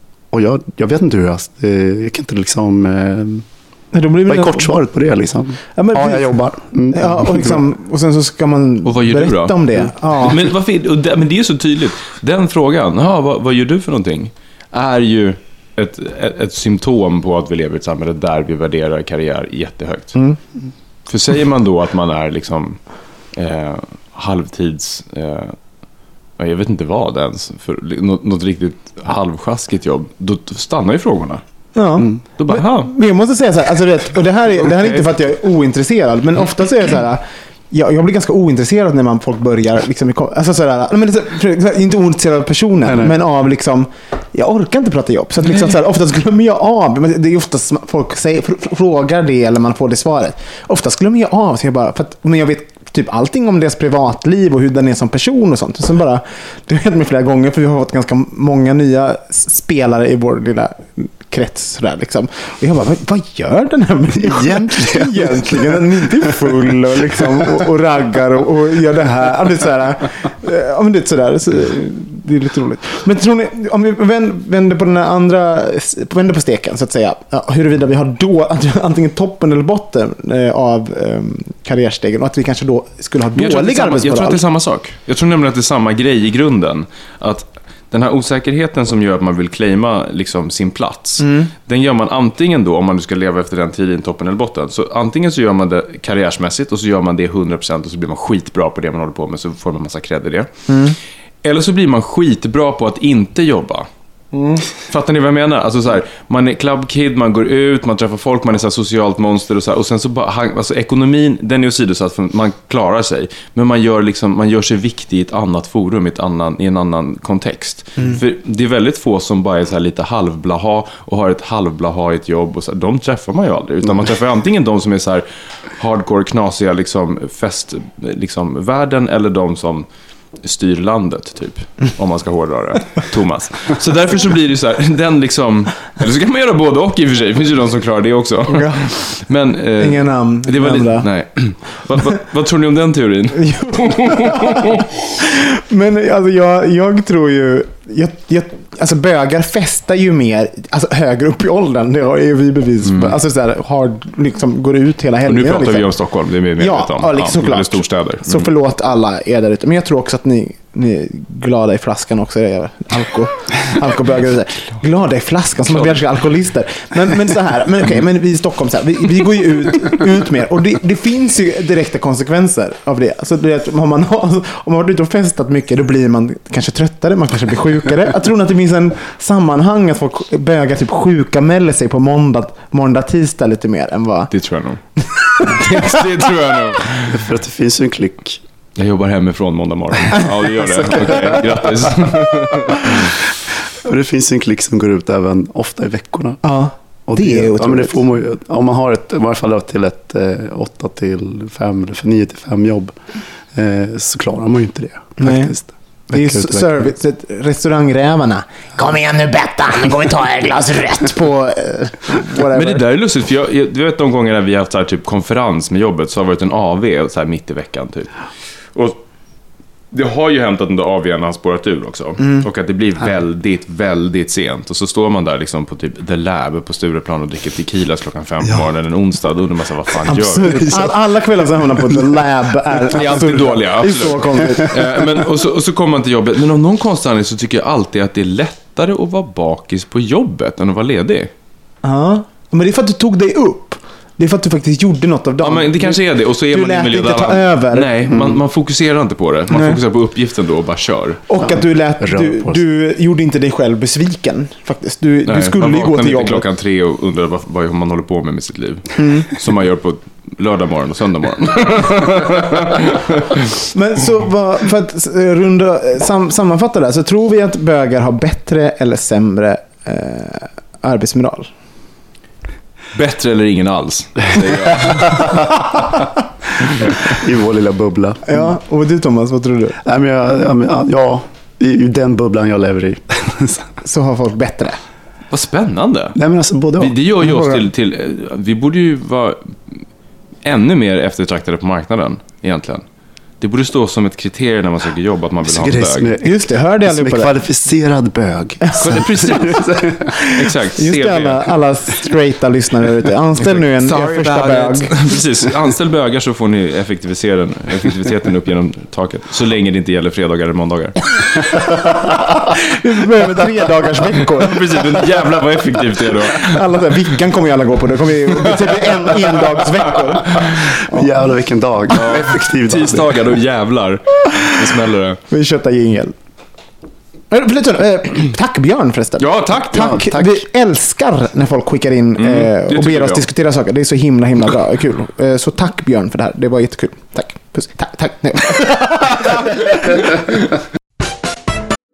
Och jag, jag vet inte hur jag, jag kan inte liksom, eh, Nej, då blir det vad är väl- kortsvaret på det liksom? Ja, men, Ja, jag jobbar. Mm. Ja, och, liksom, och sen så ska man Och vad gör du berätta då? om det. Ja. Men, varför, och det, men det är ju så tydligt. Den frågan, aha, vad, vad gör du för någonting? Är ju ett, ett, ett symptom på att vi lever i ett samhälle där vi värderar karriär jättehögt. Mm. För säger man då att man är liksom eh, halvtids... Eh, ja, jag vet inte vad ens. För något, något riktigt halvsjaskigt jobb. Då stannar ju frågorna. Ja. Mm. Då bara, aha. Men jag måste säga så här, alltså, du vet, och det här, är, det här är inte för att jag är ointresserad, men ofta så är det så här, jag, jag blir ganska ointresserad när man folk börjar, liksom, alltså så här, nej, men det så- inte ointresserad av personen, Nej, nej. men av liksom, jag orkar inte prata jobb. Så att liksom, så här, oftast glömmer jag av, men det är oftast folk säger, fr- frågar det eller man får det svaret. Oftast glömmer jag av, så jag bara, för att, men jag vet typ allting om deras privatliv och hur den är som person och sånt. Och sen bara, det har hänt mig flera gånger, för vi har fått ganska många nya spelare i vår lilla krets. Sådär, liksom. Och jag bara, vad, vad gör den här människan Egentligen. egentligen? Den är inte full och, liksom, och, och raggar och, och gör det här. Ja, det är sådär, eh, ja, men det är sådär, så, det är lite roligt. Men tror ni, om vi vänder, på den här andra, vänder på steken så att säga, huruvida vi har då antingen toppen eller botten eh, av eh, karriärstegen och att vi kanske då skulle ha dålig samma, jag tror att arbetsmoral. det är samma sak. Jag tror nämligen att det är samma grej i grunden. Att den här osäkerheten som gör att man vill claima liksom, sin plats, Mm. den gör man antingen då, om man nu ska leva efter den tiden, toppen eller botten, så antingen så gör man det karriärsmässigt och så gör man det 100% och så blir man skitbra på det man håller på med, så får man massa cred i det. Mm. Eller så blir man skitbra på att inte jobba. Mm. Fattar ni vad jag menar? Alltså så här, man är club kid, man går ut, man träffar folk, man är så socialt monster och så här, Och sen så bara, alltså ekonomin, den är åsidosatt för man klarar sig. Men man gör, liksom, man gör sig viktig i ett annat forum, i, ett annan, i en annan kontext. För det är väldigt få som bara är så lite halvblaha och har ett halvblahaigt jobb. Och så här, de träffar man ju aldrig. Utan man träffar antingen de som är så hardcore, knasiga liksom, festvärlden liksom, världen, eller de som styr landet, typ. Om man ska hårdra det. Thomas. Så därför så blir det så här, den liksom... Eller så kan man göra både och i och för sig. Det finns ju de som klarar det också. Ja. Men... Eh, Inga namn Det var lite, nej. vad, vad, vad tror ni om den teorin? Men alltså, jag, jag tror ju... Jag, jag, alltså bögar festar ju mer alltså, högre upp i åldern. Det har ju vi bevis på. Alltså, så här, har, liksom, går ut hela Mm. Och nu pratar liksom. vi om Stockholm, det är vi medvetna Ja, om. ja, liksom, såklart. Eller storstäder. Så Mm. förlåt alla er där ute. Men jag tror också att ni, glada i flaskan också. Alko, alkobögar. Glada i flaskan, som att vi är alkoholister. Men, men så här, men, okej, men vi i Stockholm, så här, vi, vi går ju ut, ut mer. Och det, det finns ju direkta konsekvenser av det. Alltså, du vet, om, man har, om man har varit ute och festat mycket, då blir man kanske tröttare, man kanske blir sjukare. Jag tror att det finns en sammanhang att folk bögar typ sjukanmäler sig på måndag, måndag, tisdag lite mer än vad... Det tror jag nog. det, det tror jag nog. För att det finns ju en klick. Jag jobbar hemifrån måndag morgon. Ja, det gör det. Okej, grattis. Och det finns en klick som går ut även ofta i veckorna. Ja, Och det är ja, men det otroligt. får man ju, Om man har ett, i varje fall till ett eh, 8 till 5, eller för 9 till 5 jobb, eh, så klarar man ju inte det. Nej. Faktiskt. Det är ju service, restaurangrävarna. Kom igen nu Bettan, nu går vi ta ett glas rött på eh, whatever. Men det där är lustigt, för jag, jag du vet de gångerna vi har haft så här, typ konferens med jobbet så har det varit en AV så här, mitt i veckan. Typ. Och det har ju hänt att den där AWn har spårat ur också. Mm. Och att det blir väldigt, väldigt sent. Och så står man där liksom på typ The Lab på Stureplan och dricker tequilas klockan fem på morgonen en onsdag. Då undrar man här, vad fan gör du? All, alla kvällar som hamnar på The Lab är är alltid dåliga, Det är så konstigt. Eh, Men, och, så, och så kommer man till jobbet. Men av någon konstig anledning så tycker jag alltid att det är lättare att vara bakis på jobbet än att vara ledig. Ja, men det är för att du tog dig upp. Det är för att du faktiskt gjorde något av Ja, dem. men det kanske är det. Och så är du man i en miljö inte där ta man- över. Mm. Nej, man, man fokuserar inte på det. Man Nej. fokuserar på uppgiften då och bara kör. Och att du lät, du, du gjorde inte dig själv besviken. Faktiskt. Du, du Nej, skulle man ju gå till jobbet. klockan tre och undrar vad, vad man håller på med med sitt liv. Mm. Som man gör på lördag morgon och söndag morgon. Men så vad, för att eh, runda, sam, sammanfatta det här, så tror vi att bögar har bättre eller sämre eh, arbetsmoral? Bättre eller ingen alls, jag. I vår lilla bubbla. Ja, och du Thomas, vad tror du? Nej, men jag, ja, men, ja, ju den bubblan jag lever i. Så har folk bättre. Vad spännande. Nej, men alltså både och. Vi, det gör ju oss till, till... eh, Vi borde ju vara ännu mer eftertraktade på marknaden, egentligen. Det borde stå som ett kriterium när man söker jobb att man vill ha en bög. Just det, hör det som är allihopa det. kvalificerad bög. Precis. Exakt. Just CV. det, alla, alla straighta lyssnare där ute. Anställ nu en er första bög. Precis. Anställ bögar så får ni effektivisera effektiviteten upp genom taket. Så länge det inte gäller fredagar eller måndagar. Vi börjar med tre dagars veckor. Precis, men jävlar vad effektivt det är då. Alla där, vickan kommer ju alla gå på. Det kommer ju blir en endagsveckor. Jävlar vilken dag. Effektiv dag. Tisdagar, då jävlar. Då smäller det. Vi köttar jingel. Eh, Förlåt, eh, tack Björn förresten. Ja, tack. Tack. Ja, tack. Vi älskar när folk skickar in eh, och ber oss jag. diskutera saker. Det är så himla, himla bra. Kul. Eh, så tack Björn för det här. Det var jättekul. Tack. Puss. Tack. tack.